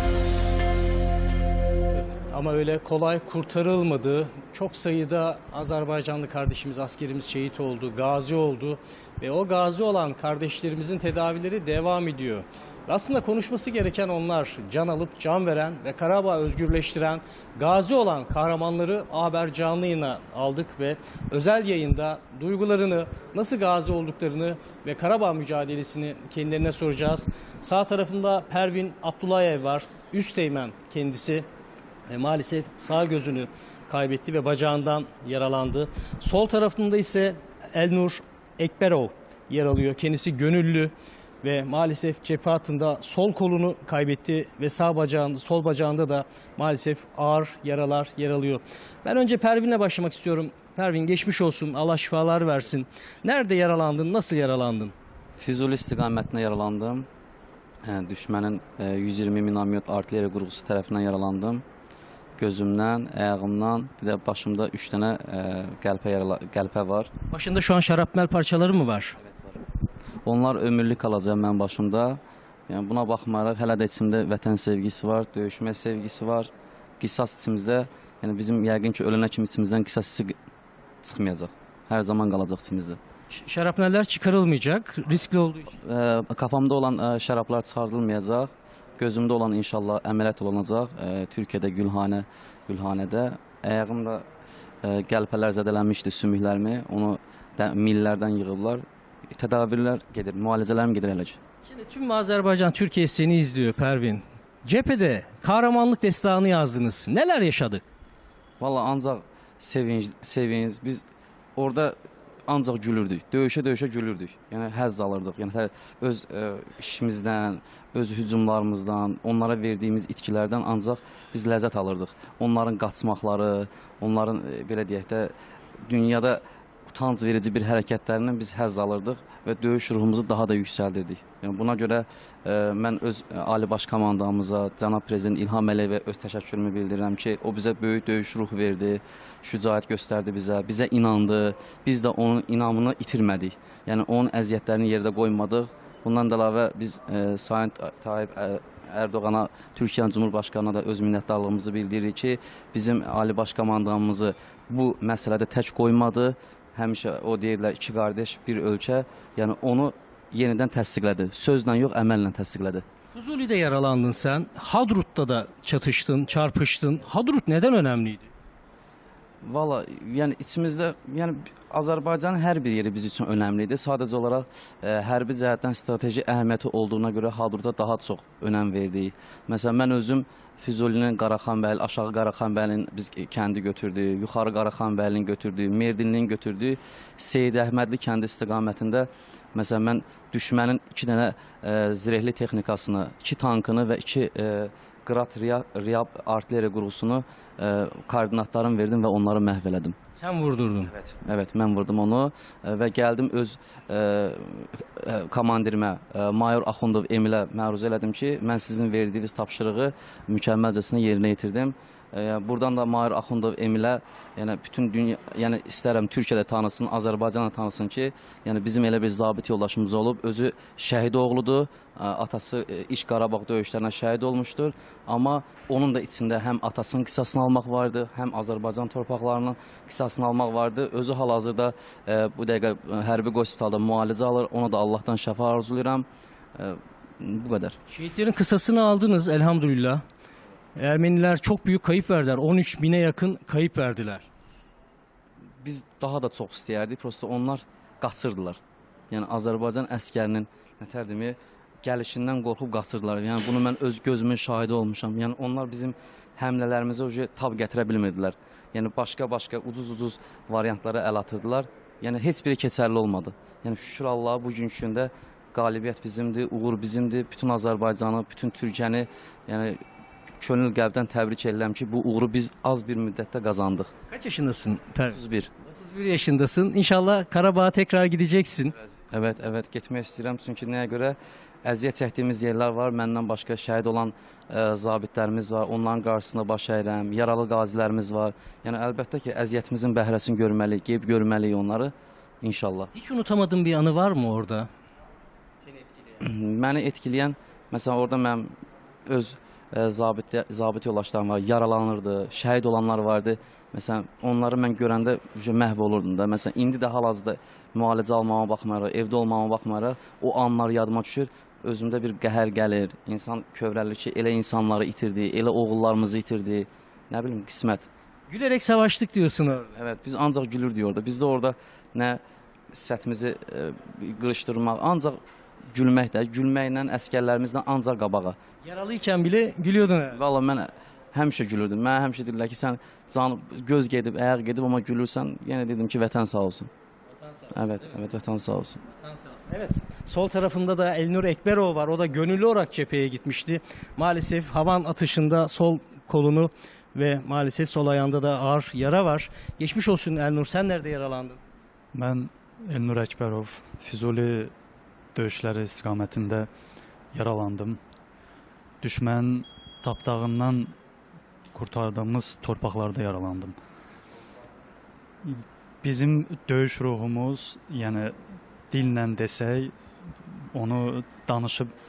Ama öyle kolay kurtarılmadı. Çok sayıda Azerbaycanlı kardeşimiz, askerimiz şehit oldu, gazi oldu. Ve o gazi olan kardeşlerimizin tedavileri devam ediyor. Aslında konuşması gereken onlar. Can alıp can veren ve Karabağ özgürleştiren gazi olan kahramanları haber canlı aldık ve özel yayında duygularını, nasıl gazi olduklarını ve Karabağ mücadelesini kendilerine soracağız. Sağ tarafımda Pervin Abdullayev var. Üsteğmen kendisi e, maalesef sağ gözünü kaybetti ve bacağından yaralandı. Sol tarafında ise Elnur Ekberov yer alıyor. Kendisi gönüllü ve maalesef cephe hattında sol kolunu kaybetti ve sağ bacağında, sol bacağında da maalesef ağır yaralar yer alıyor. Ben önce Pervin'le başlamak istiyorum. Pervin geçmiş olsun, Allah şifalar versin. Nerede yaralandın, nasıl yaralandın? Füzuli istiqamətində yaralandım. Düşmənin e, 120 minamyot artilleriya qurğusu tərəfindən yaralandım. Gözümdən, ayağımdan, bir də başımda 3 dənə e, qəlpə yarala var. Başında şu an şarapnel parçaları mı var? Onlar ömürlük qalacaq mənim başımda. Yəni buna baxmayaraq hələ də içimdə vətən sevgisi var, döyüşmə sevgisi var. Qisas içimizdə, yəni bizim yəqin ki ölənə kimi içimizdən qisas hissi çıxmayacaq. Hər zaman qalacaq içimizdə. Ş- Şarapneller çıkarılmayacak, riskli olduğu için. Ə, kafamda olan şərablar çıxardılmayacaq. Gözümdə olan inşallah əməliyyat olunacaq. Ə, Türkiyədə Gülhanə, Gülhanədə ayağımda ə, qəlpələr zədələnmişdi sümüklərimi. Onu də, millərdən yığıblar. Tədavirlər gedir, müalicələrim gedir ki. Şimdi tüm Azerbaycan, Türkiye seni izliyor Pervin. Cephede kahramanlık destanı yazdınız. Neler yaşadık? Valla ancaq sevinç, sevinç. Biz orada ancaq gülürdük. Döyüşə-döyüşə gülürdük. Yəni həzz alırdıq. Yəni öz ə, işimizdən, öz hücumlarımızdan, onlara verdiyimiz itkilərdən ancaq biz ləzzət alırdıq. Onların qaçmaqları, onların ə, belə deyək də dünyada utanc verici bir hərəkətlərindən biz həzz alırdıq və döyüş ruhumuzu daha da yüksəldirdik. Yəni buna görə ə, mən öz Ali Baş Komandamıza, cənab prezident İlham Əliyevə öz təşəkkürümü bildirirəm ki, o bizə böyük döyüş ruhu verdi, şücaət göstərdi bizə, bizə inandı. Biz də onun inamını itirmədik. Yəni onun əziyyətlərini yerdə qoymadıq. Bundan da əlavə biz ə, Sayın Tayyip Erdoğana, Türkiye'nin Cumhurbaşkanına da öz minnətdarlığımızı bildiririk ki, bizim Ali Baş bu məsələdə tək qoymadı. Həmişə o deyirlər iki qardaş, bir ölkə. Yəni onu yenidən təsdiqlədi. Sözlə yox, əməllə təsdiqlədi. Fuzuli'de yaralandın sen. Hadrut'ta da çatıştın, çarpıştın. Hadrut neden önemliydi? Valla yəni içimizdə yəni Azərbaycanın hər bir yeri biz üçün önəmlidir. Sadəcə olaraq ə, hərbi cəhətdən strateji əhəmiyyəti olduğuna görə Hadrutda daha çox önəm verdik. Məsələn mən özüm Füzulinin Qaraxanbəli, aşağı Qaraxanbəlinin biz kəndi götürdük, yuxarı Qaraxanbəlinin götürdük, Merdinlinin götürdük. Seyid Əhmədli kəndi istiqamətində məsələn mən düşmənin 2 dənə ə, zirehli texnikasını, 2 tankını və 2 ə, Qrat Riyab, artilleriya qurğusunu ə, koordinatlarını verdim və onları məhv elədim. Sen vurdurdun. Evet. Evet, mən vurdum onu ə, və gəldim öz ə, ə, komandirimə, ə, mayor Axundov Emilə məruz elədim ki, mən sizin verdiyiniz tapşırığı mükəmməlcəsinə yerinə yetirdim. Ə, Buradan da Mayor Axundov Emilə, yəni bütün dünya, yəni istərəm Türkiyədə tanısın, Azərbaycanda tanısın ki, yəni bizim elə bir zabit yoldaşımız olub, özü şəhid oğludur. Ə, Atası ə, İç Qarabağ döyüşlərinə şəhid olmuşdur. Amma onun da içində həm atasının qisasını almaq vardı, həm Azərbaycan torpaqlarının qisasını almaq vardı. Özü hal-hazırda bu dəqiqə hərbi hospitalda müalicə alır. Ona da Allahdan şəfa arzulayıram. Bu qədər. Şehitlerin kısasını aldınız elhamdülillah. Ermeniler çok büyük kayıp verdiler. 13 bine yakın kayıp verdiler. biz daha da çox istəyərdik. Prosta onlar qaçırdılar. Yəni Azərbaycan əskərinin nətərdimi gəlişindən qorxub qaçırdılar. Yəni bunu mən öz gözümün şahidi olmuşam. Yəni onlar bizim həmlələrimizə oje tab gətirə bilmirdilər. Yəni başqa-başqa ucuz-ucuz variantlara əl atırdılar. Yəni heç biri keçərli olmadı. Yəni şükür Allaha bu gün gündə qalibiyyət bizimdir, uğur bizimdir. Bütün Azərbaycanı, bütün Türkiyəni, yəni könül qəlbdən təbrik edirəm ki, bu uğuru biz az bir müddətdə qazandıq. Kaç yaşındasın Pervin? 31. 31 yaşındasın. İnşallah Karabağ'a tekrar gideceksin. Evet, evet getmək istəyirəm çünki nəyə görə əziyyət çəkdiyimiz yerlər var. Məndən başqa şəhid olan ə, zabitlərimiz var. Onların qarşısında baş əyirəm. Yaralı qazilərimiz var. Yəni əlbəttə ki, əziyyətimizin bəhrəsini görməliyik, qeyb görməliyik onları inşallah. Hiç unutamadığın bir anı var mı orada? Məni etkiləyən, məsələn, orada mən öz ə, zabit zabit yoldaşlarım var, yaralanırdı, şəhid olanlar vardı. Məsələn, onları mən görəndə məhv olurdum da. Məsələn, indi də hal-hazırda müalicə almama baxmayaraq, evdə olmama baxmayaraq o anlar yadıma düşür. Özümdə bir qəhər gəlir. İnsan kövrəlir ki, elə insanları itirdi, elə oğullarımızı itirdi. Nə bilim, qismət. Gülerek savaştık diyorsun orada. Evet, biz ancaq gülürdük orada. Biz də orada nə sifətimizi ə, qırışdırmaq, ancaq gülmək də, gülməklə əskərlərimizlə ancaq qabağa. Yaralıyken bile gülüyordun. herhalde. Valla mən həmişə gülürdüm. Mən həmişə dedilər ki, sən can göz gedib, ayaq gedib amma gülürsən, yenə dedim ki, vətən sağ olsun. Evet, evet vətən sağ olsun. Evet. Sol tarafında da Elnur Ekberov var. O da gönüllü olarak cepheye gitmişti. Maalesef havan atışında sol kolunu ve maalesef sol ayağında da ağır yara var. Geçmiş olsun Elnur. Sen nerede yaralandın? Mən Elnur Əkbərov Füzuli döyüşləri istiqamətində yaralandım. Düşmən tapdağından qurtardığımız torpaqlarda yaralandım. Bizim döyüş ruhumuz, yəni dillə desək, onu danışıb